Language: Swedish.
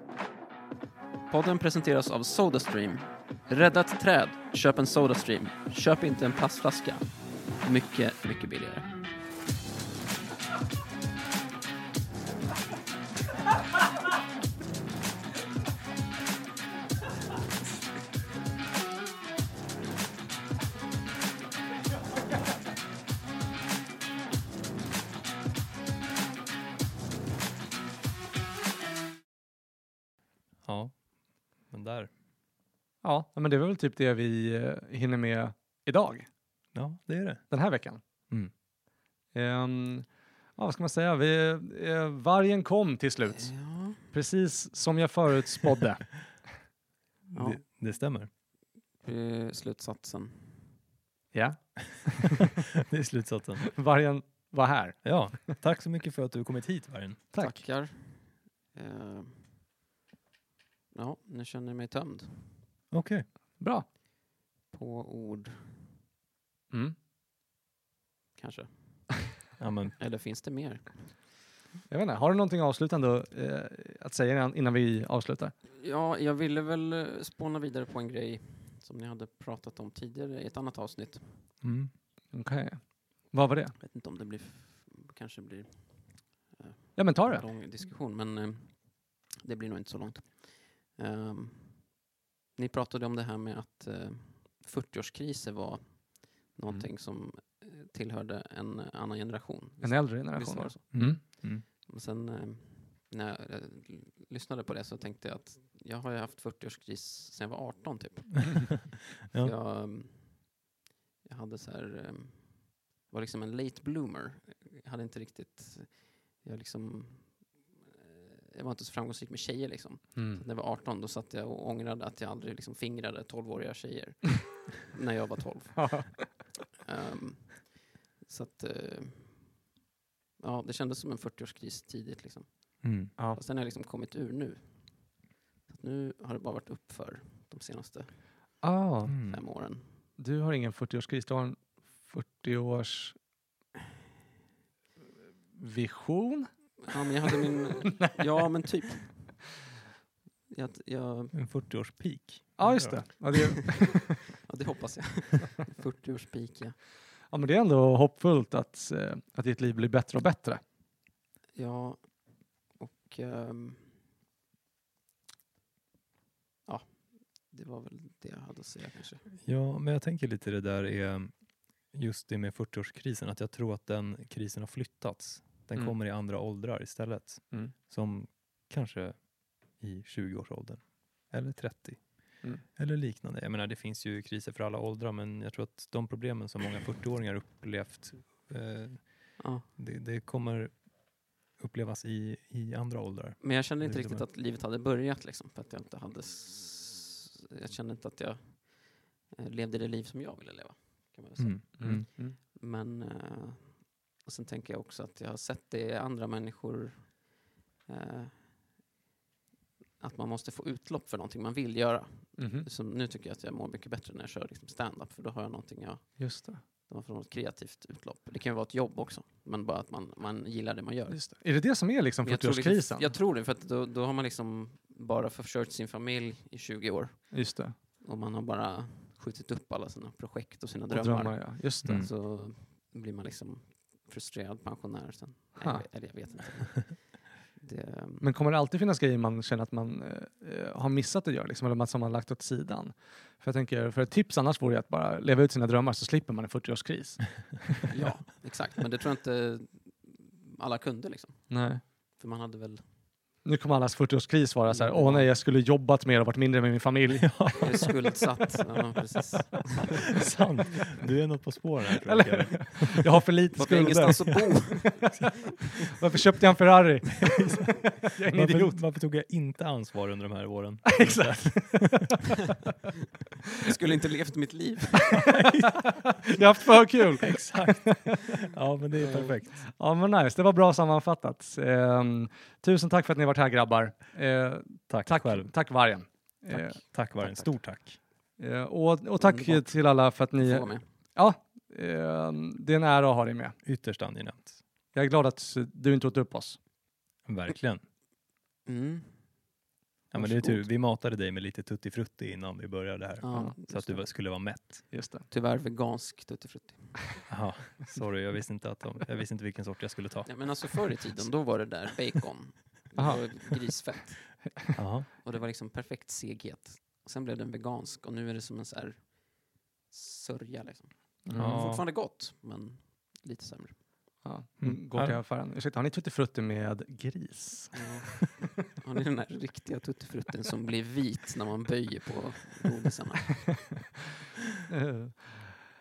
Podden presenteras av Sodastream. Rädda ett träd. Köp en Sodastream. Köp inte en plastflaska. Mycket, mycket billigare. Ja, men där. ja, men det var väl typ det vi eh, hinner med idag, Ja, det är det. den här veckan. Mm. Ehm, ja, vad ska man säga? Vi, eh, vargen kom till slut, Ja, precis som jag förutspådde. Ja. Det, det stämmer. det är slutsatsen. ja, Det är slutsatsen. vargen var här. Ja, tack så mycket för att du kommit hit Vargen. Tack. Tackar. Eh, ja, nu känner jag mig tömd Okej. Bra. på ord, Mm. kanske. Ja, men Eller finns det mer? Jag vet inte, har du någonting avslutande eh, att säga innan, innan vi avslutar? Ja, jag ville väl eh, spåna vidare på en grej som ni hade pratat om tidigare i ett annat avsnitt. mm. Okej. Vad var det? Jag vet inte om det blir, f- kanske blir Ja, men ta en det. lång diskussion, men eh, det blir nog inte så långt. Ehm, ni pratade om det här med att eh, 40-årskriser var Mm. någonting som eh, tillhörde en annan generation. En äldre Visst generation. var var det det. så? Mm. Och sen eh, när jag eh, l- lyssnade på det så tänkte jag att jag har ju haft 40-årskris sen jag var 18 typ. Ja. jag, eh, jag hade så här, eh, var liksom en late bloomer. Jag hade inte riktigt, jag liksom, eh, jag var inte så framgångsrik med tjejer liksom. Mm. När jag var 18 då satt jag och ångrade att jag aldrig liksom fingrade 12-åriga tjejer när jag var 12. Ehm, så att, eh, ja det kändes som en 40-årskris tidigt liksom. Mm. Ja. Och sen har jag liksom kommit ur nu. Så att nu har det bara varit uppför de senaste Ah, Mm. fem åren. du har ingen 40-årskris, du har en 40-års vision? Ja men jag hade min... ja men typ. Jag, jag, En 40-årspik. Ja, just det. Ja, det är, ja, det hoppas jag. 40 års peak ja. ja, men det är ändå hoppfullt att, eh, att ditt liv blir bättre och bättre. ja. Och... ehm, ja. Det var väl det jag hade att säga kanske. Ja, men jag tänker lite det där är just det med 40-årskrisen, att jag tror att den krisen har flyttats. Den Mm. kommer i andra åldrar istället, Mm. som kanske i 20-årsåldern eller 30 Mm. eller liknande. Jag menar, det finns ju kriser för alla åldrar, men jag tror att de problemen som många 40-åringar upplevt, eh, Ja. det, det kommer upplevas i, i andra åldrar. Men jag kände Det inte är det riktigt med. att livet hade börjat liksom. För att jag inte hade... S- jag kände inte att jag eh, levde det liv som jag ville leva. Kan man väl säga. Mm. Mm. Mm. Men eh, och sen tänker jag också att jag har sett det i andra människor. Eh, att man måste få utlopp för någonting man vill göra. Mhm. Som nu tycker jag att jag mår mycket bättre när jag kör liksom stand-up för då har jag någonting jag, Just det. då man får något kreativt utlopp. Det kan ju vara ett jobb också, men bara att man, man gillar det man gör. Just det. Är det det som är liksom Men jag, tror liksom, 40-årskrisen? jag tror det, för att då, då har man liksom bara försörjt sin familj i 20 år Just det. och man har bara skjutit upp alla sina projekt och sina Och drömmar. drömmar, ja. Just det. Mm. Så blir man liksom frustrerad pensionär sen. Ha. Eller, eller jag vet inte. Det, Men kommer det alltid finnas grejer man känner att man eh, eh, har missat att göra, liksom, eller som man lagt åt sidan? För jag tänker, för ett tips annars vore ju att bara leva ut sina drömmar så slipper man en 40-årskris. ja, exakt. Men det tror jag inte alla kunde liksom. Nej. För man hade väl Nu kommer allas 40-årskris vara så här, åh nej, jag skulle jobbat mer och varit mindre med min familj. jag är skuldsatt. ja, precis. Sant. Du är något på spåren här tror jag. Kevin. Jag har för lite Varför har jag skulder. ingenstans att bo? Varför köpte jag en Ferrari? jag är en idiot. Varför, varför tog jag inte ansvar under de här åren? Exakt. Jag skulle inte levt mitt liv. Jag har haft för kul. Exakt. Ja, men det är perfekt. Ja, men nice. Det var bra sammanfattat. Ehm, tusen tack för att ni har varit här grabbar. Eh, Tack, tack, själv. tack vargen. Tack. Eh, Tack Vargen. Stort tack. Eh, och, och tack Underbart. till alla för att ni... Får vara med. Ja, ehm, det är en ära att ha dig med. Ytterst angenämt. Jag är glad att du inte åt upp oss. Verkligen. Mm. Ja, men det är tur. Varsågod. Vi matade dig med lite tutti frutti innan vi började här. Ja, Så att just du det. var- skulle vara mätt. Just det. Tyvärr vegansk tuttifrutti. Aha, sorry, jag visste, inte att de, jag visste inte vilken sort jag skulle ta. Ja, men alltså förr i tiden, då var det där bacon. Det Aha. var grisfett. Aha. Och det var liksom perfekt seghet. Sen blev den vegansk och nu är det som en så här sörja liksom. Ja. Fortfarande gott, men lite sämre. Ja. Mm. Går till affären. Ursäkta, har ni tuttifrutti med gris? Har ni den här riktiga tuttifrutten som blir vit när man böjer på godisarna? Eh.